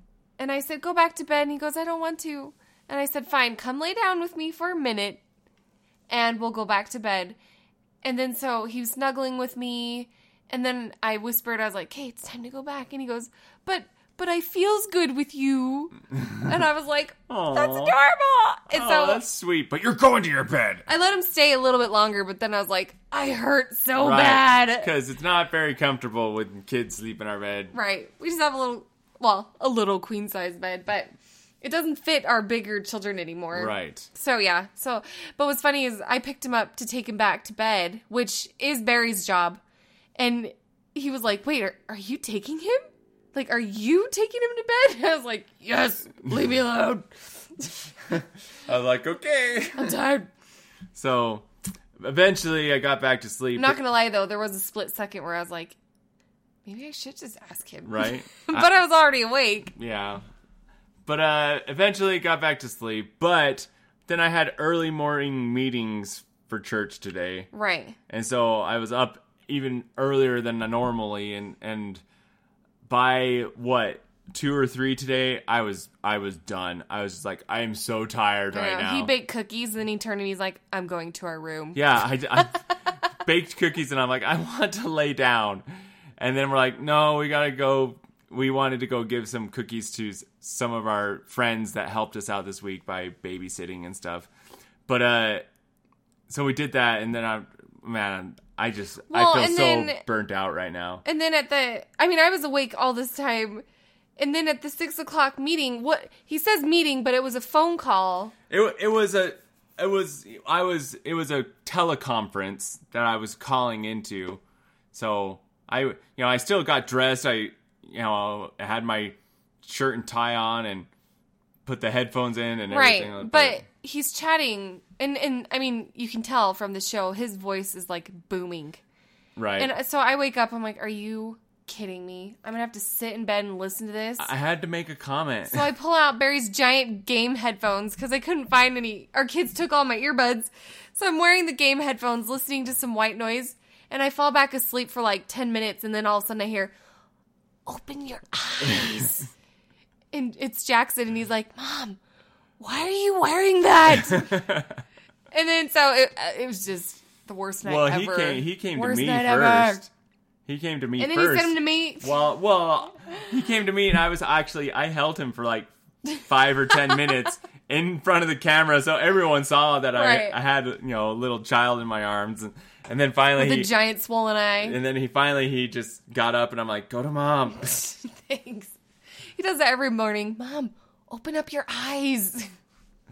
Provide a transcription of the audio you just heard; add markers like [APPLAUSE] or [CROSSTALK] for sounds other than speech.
and I said, "Go back to bed." And he goes, "I don't want to." And I said, "Fine, come lay down with me for a minute and we'll go back to bed." And then so he was snuggling with me, and then I whispered, I was like, "Hey, it's time to go back." And he goes, "But but I feels good [LAUGHS] with you." and I was like, Aw. "That's adorable." And oh, so that's sweet. But you're going to your bed. I let him stay a little bit longer, but then I was like, I hurt so bad. Because it's not very comfortable when kids sleep in our bed. Right. We just have a little, well, a little queen size bed, but it doesn't fit our bigger children anymore. Right. So, yeah. So, but what's funny is I picked him up to take him back to bed, which is Barry's job. And he was like, Wait, are, are you taking him? Like, are you taking him to bed? [LAUGHS] I was like, Yes, leave me alone. I was like, okay. I'm tired. so eventually I got back to sleep. I'm not gonna lie though, there was a split second where I was like, maybe I should just ask him, Right. [LAUGHS] but I was already awake. Yeah. But uh eventually got back to sleep, but then I had early morning meetings for church today. Right. And so I was up even earlier than normally and and by what two or three today I was I was done. I was just like I am so tired I right know. now. He baked cookies and then he turned and he's like, I'm going to our room. yeah, I, I [LAUGHS] baked cookies and I'm like I want to lay down. And then we're like no, we got to go we wanted to go give some cookies to s- some of our friends that helped us out this week by babysitting and stuff. But uh so we did that and then I man I just Well, I feel and so then- burnt out right now. And then at the, I mean, I was awake all this time. And then at the six o'clock meeting, what he says meeting, but it was a phone call. It it was a it was I was it was a teleconference that I was calling into. So I you know I still got dressed. I you know I had my shirt and tie on and put the headphones in and everything. right. But he's chatting. And, and I mean, you can tell from the show, his voice is like booming. right. And so I wake up, I'm like, are you kidding me? I'm going to have to sit in bed and listen to this. I had to make a comment. So I pull out Barry's giant game headphones because I couldn't find any. Our kids took all my earbuds. So I'm wearing the game headphones, listening to some white noise, and I fall back asleep for like 10 minutes, and then all of a sudden I hear, Open your [LAUGHS] eyes. and it's Jackson, and he's like, Mom, why are you wearing [LAUGHS] that? and then so it, uh, it was just the worst night well, ever. he came he came to Worst me night first. ever. He came to me And then first. he sent him to me. Well, well, he came to me and I was actually I held him for like five or ten minutes in front of the camera, so everyone saw that Right. I I had you know a little child in my arms, and, and then finally the he, giant swollen eye. and then he finally he just got up and I'm like, go to mom. [LAUGHS] [LAUGHS] Thanks. He does that every morning. Mom, open up your eyes.